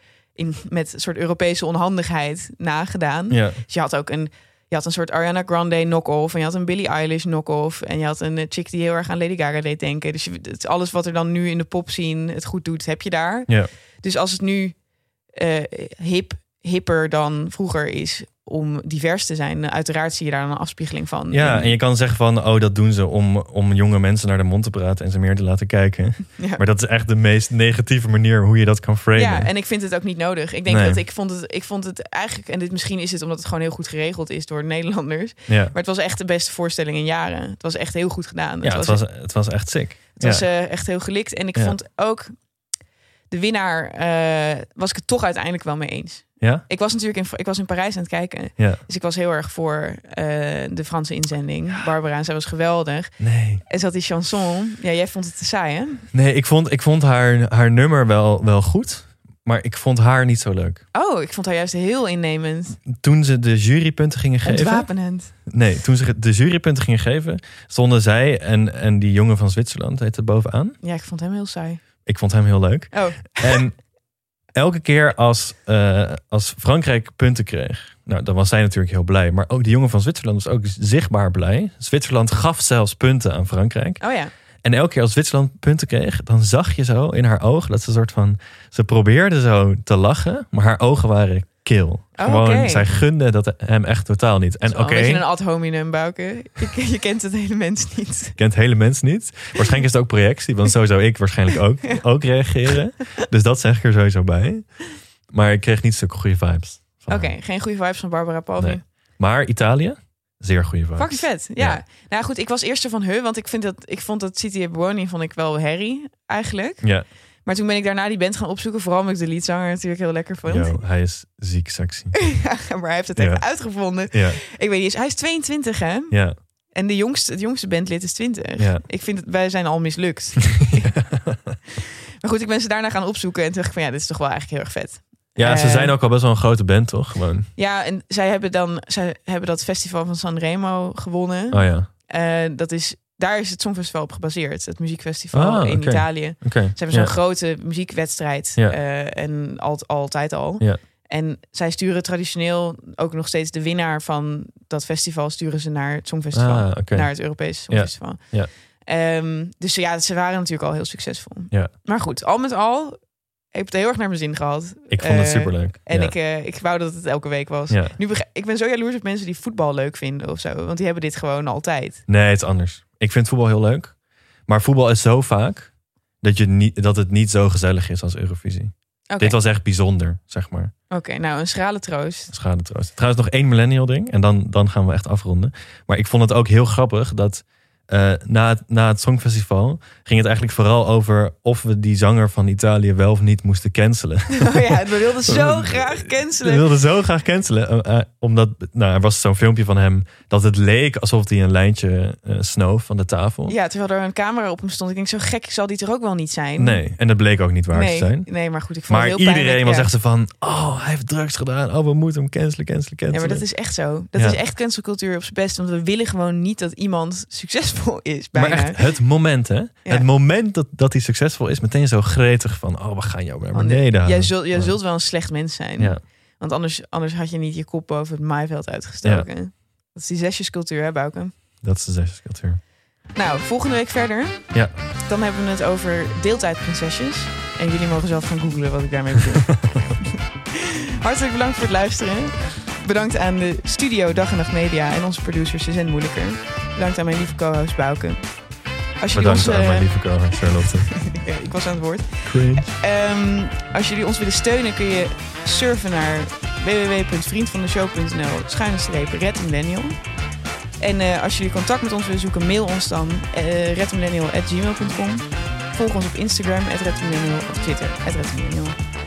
in, met een soort Europese onhandigheid nagedaan. ja. Dus je had ook een, je had een soort Ariana Grande knock-off. En je had een Billie Eilish knock-off. En je had een eh, chick die heel erg aan Lady Gaga deed denken. Dus je, het, is alles wat er dan nu in de pop scene het goed doet, heb je daar. Ja. Dus als het nu eh, hip, hipper dan vroeger is om divers te zijn, eh, uiteraard zie je daar een afspiegeling van. Ja, en je kan zeggen van, oh, dat doen ze om, om jonge mensen naar de mond te praten en ze meer te laten kijken. Ja. Maar dat is echt de meest negatieve manier hoe je dat kan framen. Ja, en ik vind het ook niet nodig. Ik denk Nee. dat ik vond het, ik vond het eigenlijk, en dit misschien is het omdat het gewoon heel goed geregeld is door Nederlanders. ja. Maar het was echt de beste voorstelling in jaren. Het was echt heel goed gedaan. ja het, was, het was echt sick. Het Ja. was eh, echt heel gelikt. En ik Ja. vond ook de winnaar eh, was ik het toch uiteindelijk wel mee eens. ja? Ik was natuurlijk in, Fra- ik was in Parijs aan het kijken. Ja. Dus ik was heel erg voor eh, de Franse inzending. Barbara, en zij was geweldig. Nee. En ze had die chanson. Ja, jij vond het te saai, hè? Nee, ik vond, ik vond haar, haar nummer wel, wel goed. Maar ik vond haar niet zo leuk. Oh, ik vond haar juist heel innemend. Toen ze de jurypunten gingen geven. Ontwapenend. Nee, toen ze de jurypunten gingen geven, stonden zij en, en die jongen van Zwitserland heette bovenaan. Ja, ik vond hem heel saai. Ik vond hem heel leuk. Oh, En elke keer als, eh, als Frankrijk punten kreeg, nou, dan was zij natuurlijk heel blij. Maar ook die jongen van Zwitserland was ook zichtbaar blij. Zwitserland gaf zelfs punten aan Frankrijk. oh ja. En elke keer als Zwitserland punten kreeg, dan zag je zo in haar oog dat ze een soort van. Ze probeerde zo te lachen, maar haar ogen waren kil. Oh, Gewoon, oké. zij gunde dat hem echt totaal niet. En En oké, Een beetje een ad hominem, Bouke. Je, je kent het hele mens niet. kent hele mensen niet. Waarschijnlijk is het ook projectie, want zo zou ik waarschijnlijk ook, ook reageren. Dus dat zeg ik er sowieso bij. Maar ik kreeg niet zulke goede vibes. van Oké, haar. geen goede vibes van Barbara Palvi. Nee. Maar Italië, zeer goede vibes. Fucking vet, ja. Ja. Nou ja, goed, ik was eerst er van he, want ik, vind dat, ik vond dat City Ebony vond ik wel herrie eigenlijk. Ja, Maar toen ben ik daarna die band gaan opzoeken, vooral omdat ik de liedzanger natuurlijk heel lekker vond. yo, hij is ziek sexy. maar hij heeft het Ja. even uitgevonden. Ja, Ik weet niet eens, hij is 22 hè? ja. En de jongste, het jongste bandlid is 20. Ja. Ik vind, het, wij zijn al mislukt. maar goed, ik ben ze daarna gaan opzoeken en toen dacht ik van ja, dit is toch wel eigenlijk heel erg vet. ja ze Eh. zijn ook al best wel een grote band, toch? Gewoon. Ja, en zij hebben dan, zij hebben dat festival van Sanremo gewonnen. Oh ja, oké. Eh, dat is, daar is het Songfestival op gebaseerd. Het muziekfestival Ah, in oké. Italië. Ze hebben Ja. zo'n grote muziekwedstrijd. Ja. eh, en al, altijd al. Ja. En zij sturen traditioneel ook nog steeds de winnaar van dat festival... sturen ze naar het Songfestival. Ah, oké. Naar het Europese Songfestival. Ja. Ehm, dus ja, ze waren natuurlijk al heel succesvol. Ja. Maar goed, al met al... Ik heb het heel erg naar mijn zin gehad. Ik vond het Eh, superleuk. En ja. ik, eh, ik wou dat het elke week was. Ja. Nu begrijp, ik ben zo jaloers op mensen die voetbal leuk vinden of zo. Want die hebben dit gewoon altijd. Nee, het is anders. Ik vind voetbal heel leuk. Maar voetbal is zo vaak dat, je niet, dat het niet zo gezellig is als Eurovisie. Oké. Dit was echt bijzonder, zeg maar. Oké, nou een schrale troost. Schade troost. Trouwens, nog één millennial ding. En dan, dan gaan we echt afronden. Maar ik vond het ook heel grappig dat eh, na, het, na het Songfestival ging het eigenlijk vooral over of we die zanger van Italië wel of niet moesten cancelen. Oh ja, we wilden zo graag cancelen. We wilden zo graag cancelen. eh, eh, omdat nou, er was zo'n filmpje van hem dat het leek alsof hij een lijntje eh, snoof van de tafel. Ja, terwijl er een camera op hem stond. Ik denk, zo gek zal die er ook wel niet zijn. Nee, en dat bleek ook niet waar nee, te zijn. nee maar goed, ik vond Maar het heel iedereen pijnlijk, was ja. echt zo van, oh, hij heeft drugs gedaan. Oh, we moeten hem cancelen, cancelen, cancelen. Ja, maar dat is echt zo. Dat Ja. is echt cancelcultuur op zijn best. Want we willen gewoon niet dat iemand succesvol is, Maar bijna. echt het moment, hè? Het moment dat, dat hij succesvol is, meteen zo gretig van... oh, we gaan jou naar Want beneden halen. jij, zult, jij Ja. zult wel een slecht mens zijn. Ja, Want anders, anders had je niet je kop boven het maaiveld uitgestoken. Dat is die zesjescultuur, hè, Bouke? dat is de zesjescultuur. Nou, volgende week verder. Ja. Dan hebben we het over deeltijdprinsesjes. En jullie mogen zelf gaan googlen wat ik daarmee bedoel. Hartelijk bedankt voor het luisteren. Bedankt aan de studio Dag en Nacht Media en onze producers Suzanne Moeilijker. Bedankt aan mijn lieve co-host Bouke. Als jullie Bedankt ons, aan eh, mijn lieve co Charlotte. ja, ik was aan het woord. Cringe. Ehm, als jullie ons willen steunen kun je surfen naar www.vriendvandeshow.nl schuine streep Red en Daniel. En eh, als jullie contact met ons willen zoeken, mail ons dan uh, redmillennial.gmail.com. Volg ons op Instagram, redmillennial, op Twitter, redmillennial.